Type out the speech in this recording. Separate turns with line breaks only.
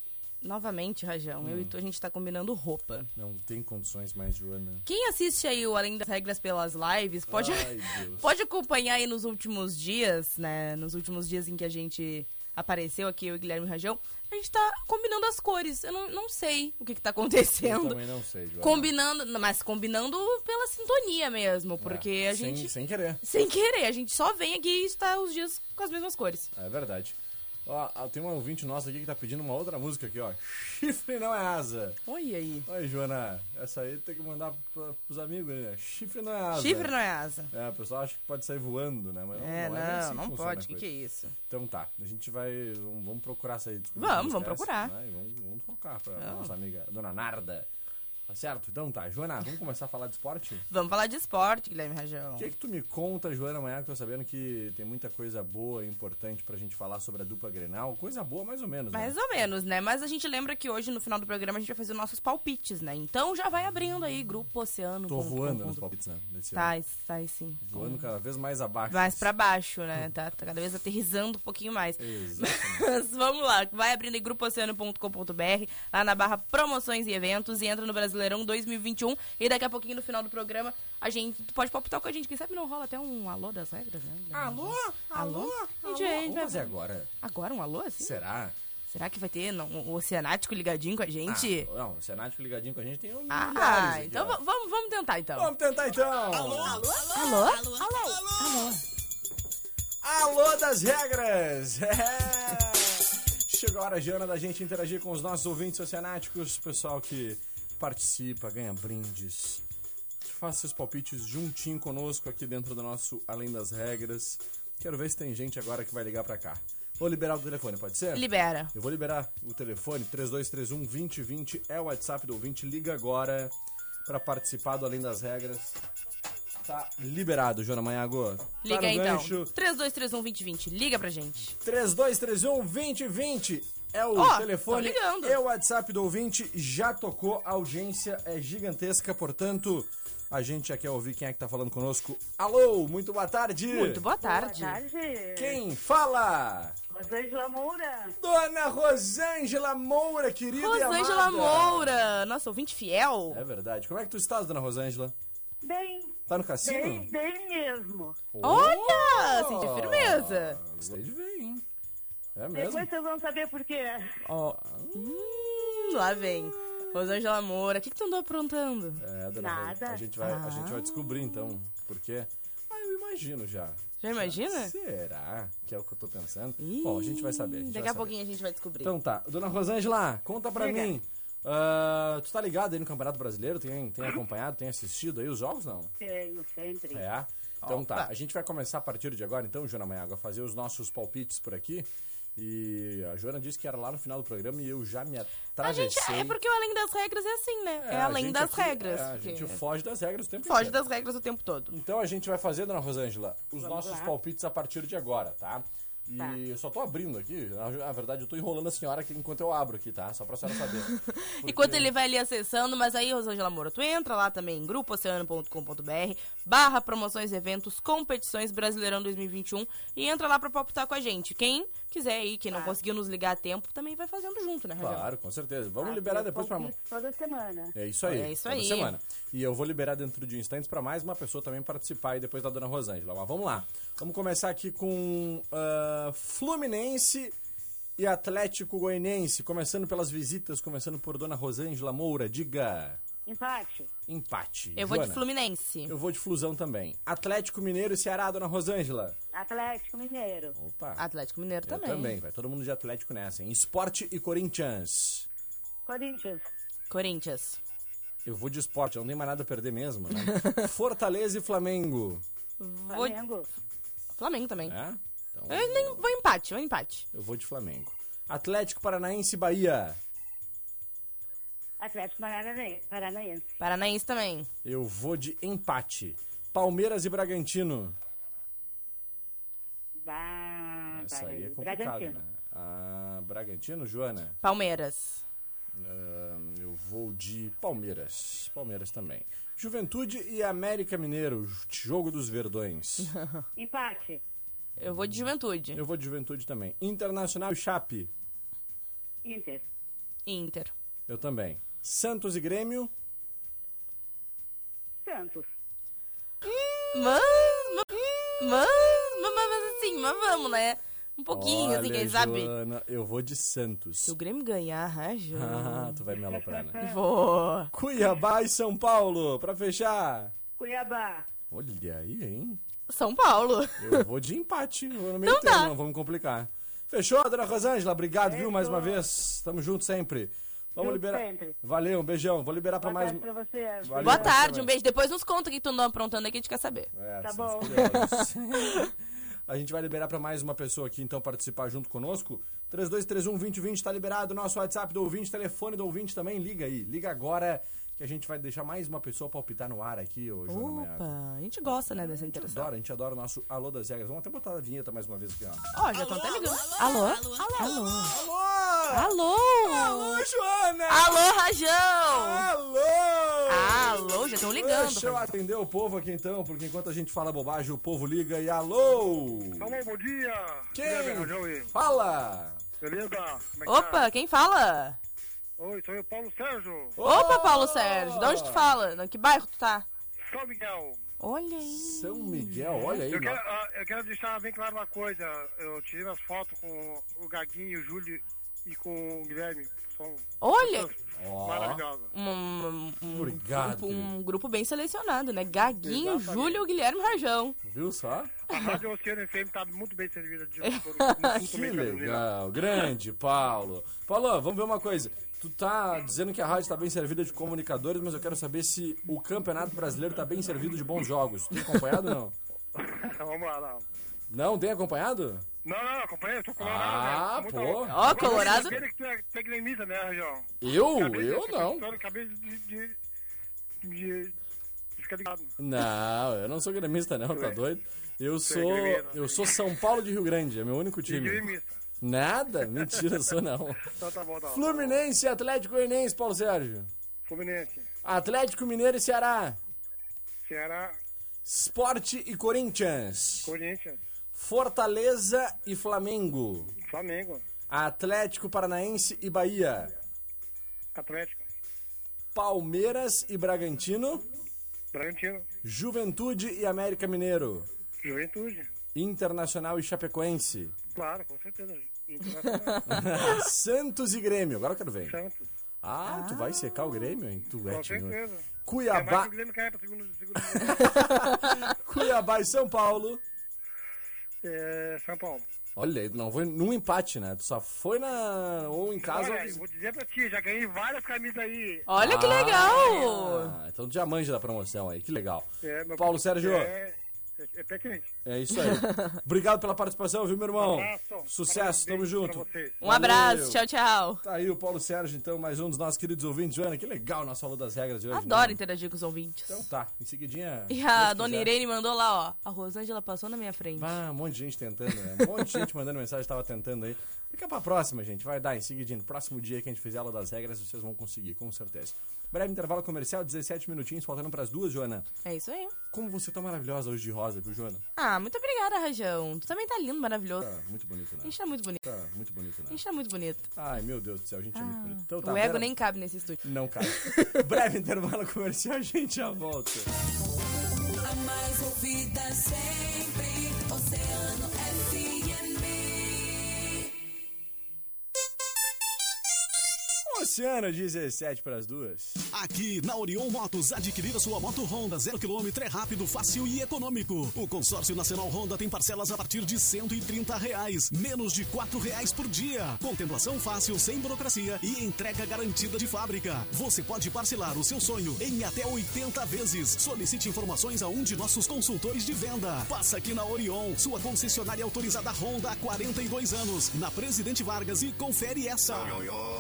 Novamente, Rajão, eu e
Hum.
tu, a gente tá combinando roupa.
Não tem condições mais, Joana.
Quem assiste aí o Além das Regras pelas lives, pode,
Ai, Deus.
pode acompanhar aí nos últimos dias, né? Nos últimos dias em que a gente apareceu aqui, eu e Guilherme Rajão, a gente tá combinando as cores. Eu não, não sei o que, que tá acontecendo.
Eu também não sei, Joana.
Combinando, não, mas combinando pela sintonia mesmo, porque
É,
a
sem-
gente.
Sem querer.
Sem querer, a gente só vem aqui e está os dias com as mesmas cores.
É verdade. Ó, ah, tem um ouvinte nosso aqui que tá pedindo uma outra música aqui, ó. Chifre não é asa.
Olha aí.
Oi, Joana. Essa aí tem que mandar pra, pros amigos aí, né? Chifre não é asa.
Chifre não é asa.
É, o pessoal acha que pode sair voando, né? Mas
É, não,
bem assim que
não,
funciona a
pode. O que,
coisa.
que é isso?
Então tá, a gente vai. Vamos vamos procurar essa aí. descobrir
Vamos,
que música
vamos
é essa,
procurar.
né? E Vamos, vamos tocar pra nossa amiga Dona Narda. Tá certo? Então tá, Joana, vamos começar a falar de esporte?
Vamos falar de esporte, Guilherme Rajão.
O que é que tu me conta, Joana, amanhã, que eu tô sabendo que tem muita coisa boa e importante pra gente falar sobre a dupla Grenal. Coisa boa, mais ou menos,
Mais
né?
ou menos, né? Mas a gente lembra que hoje, no final do programa, a gente vai fazer os nossos palpites, né? Então já vai abrindo aí, grupo oceano.
Tô
ponto,
voando
ponto,
nos
ponto.
palpites, né? Desse ano.
um Tá, sai sim.
Voando cada vez mais abaixo.
Mais pra baixo, né? Tá, tá cada vez aterrizando um pouquinho mais.
Exato.
Mas vamos lá, vai abrindo em grupooceano.com.br, lá na barra promoções e eventos, e entra no Brasileirão 2021. E daqui a pouquinho, no final do programa, a gente tu pode palpitar com a gente. Quem sabe não rola até um alô das regras, né? Guilherme?
Alô?
Alô?
Alô?
Alô?
Vamos fazer agora?
Agora um alô, assim?
Será?
Será que vai ter não, o oceanático ligadinho com a gente?
Ah, não, o Senático ligadinho com a gente tem um
Ah,
milhares aqui,
então
ó.
va- vamos, vamos tentar então.
Vamos tentar então!
Alô?
Alô das regras! É. Chegou a hora, Jana, da gente interagir com os nossos ouvintes oceanáticos, pessoal que participa, ganha brindes. Faça seus palpites juntinho conosco aqui dentro do nosso Além das Regras. Quero ver se tem gente agora que vai ligar pra cá. Vou liberar o telefone, pode ser?
Libera.
Eu vou liberar o telefone 3231 2020 é o WhatsApp do ouvinte. Liga agora pra participar do Além das Regras. Tá liberado, Jona Maiago.
Liga
tá no
aí então.
gancho.
32312020. Liga pra gente.
3231 2020 um, é o
Ó,
telefone
tão ligando.
e o WhatsApp do ouvinte já tocou. A audiência é gigantesca, portanto, a gente já quer ouvir quem é que tá falando conosco. Alô, muito boa tarde.
Muito boa tarde.
Boa tarde.
Quem fala?
Rosângela Moura.
Dona Rosângela Moura, querida e
Rosângela
amada.
Moura, nossa ouvinte fiel.
É verdade. Como é que tu estás, dona Rosângela?
Bem,
Tá no
bem,
cassino?
bem mesmo.
Olha, senti firmeza.
Gostei de ver, hein? É mesmo?
Depois vocês vão saber por quê.
Ó. Hum, lá vem. Rosângela Moura, o que, que tu andou aprontando?
É, dona Ros-
Nada.
A gente, vai, a gente vai descobrir,
Ah.
então, por quê. Ah, eu imagino já.
Já imagina?
Será que é o que eu tô pensando? Bom, a gente vai saber. gente
Daqui
vai
a
saber.
pouquinho a gente vai descobrir.
Então tá. Dona Rosângela, conta pra
Diga.
mim. ah, tu tá ligado aí no Campeonato Brasileiro? Tem,
Ah.
tem acompanhado, tem assistido aí os jogos, não?
Tenho sempre.
É. Então tá,
Opa.
a gente vai começar a partir de agora, então, Joana Maiago, a fazer os nossos palpites por aqui. E a Joana disse que era lá no final do programa e eu já me
a gente,
atravessei.
é porque o além das regras é assim, né? É,
a
além
gente
das
aqui-
regras.
é, a
porque
gente foge das regras o tempo
foge
inteiro.
das regras o tempo todo.
Então a gente vai fazer, dona Rosângela, os nossos
lá.
palpites a partir de agora, tá? E eu só tô abrindo aqui, na, na verdade eu tô enrolando a senhora aqui enquanto eu abro aqui, tá? Só pra senhora saber. Porque-
Enquanto ele vai ali acessando, mas aí, Rosângela Moura, tu entra lá também em grupooceano.com.br, barra promoções, eventos, competições Brasileirão 2021 e entra lá pra palpitar com a gente. Quem quiser aí, quem não conseguiu nos ligar a tempo, também vai fazendo junto, né, Rajão?
Claro, com certeza. Vamos liberar depois pra.
Palpite Toda semana.
É isso aí.
É isso
toda
aí.
semana. E eu vou liberar dentro de instantes para mais uma pessoa também participar aí depois da Dona Rosângela. Mas vamos lá. Vamos começar aqui com ah, Fluminense e Atlético Goianiense. Começando pelas visitas, começando por Dona Rosângela Moura. Diga.
Empate.
Empate.
Eu vou de
Joana?
Fluminense.
Eu vou de Flusão também. Atlético Mineiro e Ceará, Dona Rosângela.
Atlético Mineiro.
Opa.
Atlético Mineiro
Eu
Ah, também.
também, vai todo mundo de Atlético nessa, hein? Esporte e Corinthians.
Corinthians.
Corinthians.
Eu vou de esporte, eu não tenho mais nada a perder mesmo, né? Fortaleza e Flamengo.
Vou de
Flamengo.
Flamengo também.
É? Então,
Eu nem... Vou empate, vou empate.
eu vou de Flamengo. Atlético Paranaense e Bahia.
Atlético Paranaense. Paranaense.
Paranaense também.
Eu vou de empate. Palmeiras e Bragantino.
Bah,
Ah, tá,
Essa aí é
Bahia.
complicado,
Bragantino.
né? Ah, Bragantino, Joana?
Palmeiras.
Ah, eu vou de Palmeiras. Palmeiras também. Juventude e América Mineiro. Jogo dos Verdões.
Empate.
Eu vou de Juventude.
Hum. Eu vou de Juventude também. Internacional e Chape.
Inter.
Inter.
Eu também. Santos e Grêmio.
Santos.
Mas, mas, mas, mas, mas assim, mas vamos, né? Um pouquinho, assim,
Olha,
quem sabe?
Joana, eu vou de
Se
Santos.
o Grêmio ganhar, arranja.
Ah, tu vai me aloprar, né?
Vou.
Cuiabá e São Paulo, pra fechar.
Cuiabá.
Olha aí, hein?
São Paulo.
Eu vou de empate, vou no meio
Então
termo,
tá.
não vamos complicar. Fechou, dona Rosângela? Obrigado, viu, mais uma vez. Tamo junto sempre. Vamos
Junto
liberar.
sempre.
Valeu, um beijão. Vou liberar pra
Boa
mais.
tarde pra você.
Valeu.
Boa
Boa
tarde,
semana.
um beijo. Depois nos conta o que tu andou aprontando aqui, a gente quer saber.
É,
Tá
essas
bom.
curiosas. A gente vai liberar para mais uma pessoa aqui, então, participar junto conosco. 3231 2020 tá liberado. Nosso WhatsApp do ouvinte, telefone do ouvinte também. Liga aí, liga agora que a gente vai deixar mais uma pessoa palpitar no ar aqui, ô Joana Maiago.
Opa, a gente gosta, né, dessa interação.
Adora, a gente adora o nosso Alô das Regras. Vamos até botar a vinheta mais uma vez aqui, ó.
Ó, já estão até ligando. Alô? Alô?
Alô!
Alô?
Alô, Joana!
Alô, Rajão!
Alô!
Alô, já estão
Deixa eu
Ah, ligando.
atender o povo aqui então, porque enquanto a gente fala bobagem, o povo liga e alô!
Alô, bom dia! Guilherme Rajão aí.
Quem? Fala!
Beleza? Como é que tá?
Opa, quem fala?
Oi, sou eu, Paulo Sérgio.
Opa, Paulo Sérgio, de onde tu fala? Não, que bairro tu tá?
São Miguel.
Olha aí.
São Miguel, olha aí.
Eu quero,
mano.
ah, eu quero deixar bem claro uma coisa. Eu tirei as fotos com o Gaguinho, o Júlio e com o Guilherme. São
Olha.
pessoas
Ó.
maravilhosas.
Um, um- um-
Obrigado,
um- um grupo bem selecionado, né? Gaguinho, Júlio, Guilherme Rajão.
Viu só?
A Rádio Oceano FM tá muito bem servida de locutor, muito
Que
bem produzida.
legal, grande, Paulo. Paulo, vamos ver uma coisa. Tu tá dizendo que a rádio tá bem servida de comunicadores, mas eu quero saber se o Campeonato Brasileiro tá bem servido de bons jogos. Tem acompanhado ou não?
Vamos lá, lá.
Não, tem acompanhado?
Não, não, acompanha, eu sou colorado.
Ah,
né? Muito-
pô.
Ó, Colorado.
Aquele que tu é tu é gremista, né, Rajão?
Eu?
Acabei de-
Eu não.
Acabei de, de, de, de ficar ligado.
Não, eu não sou gremista não, tá
é.
doido? Eu
é
sou,
gremista.
eu sou São Paulo de Rio Grande, é meu único
De
time.
gremista.
Nada? Mentira, eu sou não.
Então tá bom, tá bom.
Fluminense, Atlético Goianiense, Paulo Sérgio.
Fluminense,
Atlético Mineiro e Ceará.
Ceará,
Sport e Corinthians.
Corinthians,
Fortaleza e Flamengo.
Flamengo,
Atlético Paranaense e Bahia.
Atlético,
Palmeiras e Bragantino.
Bragantino,
Juventude e América Mineiro.
Juventude.
Internacional e Chapecoense.
Claro, com certeza. Internacional,
Santos e Grêmio. Agora eu quero ver.
Santos,
Ah, tu vai secar o Grêmio, hein? Tu é
com
tinhoso.
certeza. É mais que
Cuiabá,
o Grêmio cai pra segundo, segundo
Cuiabá e São Paulo.
é, São Paulo.
Olha, aí, tu não foi num empate, né? Tu só foi na ou em casa.
Olha,
ou-
eu vou dizer pra ti, já ganhei várias camisas aí.
Olha que
Ah,
legal!
Então tu já manja da promoção aí, que legal.
É, meu-
Paulo Sérgio, é...
É, é, é pé quente.
isso aí. Obrigado pela participação, viu, meu irmão?
Abraço.
Sucesso, tamo
Parabéns
junto.
pra vocês.
Um abraço,
Valeu.
tchau, tchau.
Tá aí o Paulo Sérgio, então, mais um dos nossos queridos ouvintes. Joana, que legal o nosso aula das regras de hoje.
Adoro
né?
interagir com os ouvintes.
Então tá, em seguidinha.
E
se
a
Deus
dona
quiser.
Irene mandou lá, ó. A Rosângela passou na minha frente.
Ah, um monte de gente tentando, né? Um monte de gente mandando mensagem, tava tentando aí. Fica pra próxima, gente. Vai dar em seguidinho. No próximo dia que a gente fizer a aula das regras, vocês vão conseguir, com certeza. Breve intervalo comercial, 17 minutinhos, faltando pras duas, Joana.
É isso aí.
Como você tá maravilhosa hoje de rosa, viu, Joana?
Ah, muito obrigada, Rajão. Tu também tá lindo, maravilhoso.
Tá muito bonito,
A
né?
gente tá muito bonito.
Tá muito bonito,
A
né?
gente tá muito bonito.
Ai, meu Deus do céu, a gente é muito bonito. Então, tá,
Ah, O ego
Vera-
nem cabe nesse estúdio.
Não, cara. Breve intervalo comercial, a gente já volta.
A mais ouvida sempre, Oceano FM.
Oceano, 17 pras duas.
Aqui na Orion Motos, adquirir a sua moto Honda 0 km é rápido, fácil e econômico. O consórcio nacional Honda tem parcelas a partir de R$ 130 reais, menos de R$ 4 reais por dia. Contemplação fácil, sem burocracia e entrega garantida de fábrica. Você pode parcelar o seu sonho em até 80 vezes. Solicite informações a um de nossos consultores de venda. Passa aqui na Orion, sua concessionária autorizada Honda há 42 anos, na Presidente Vargas e confere essa.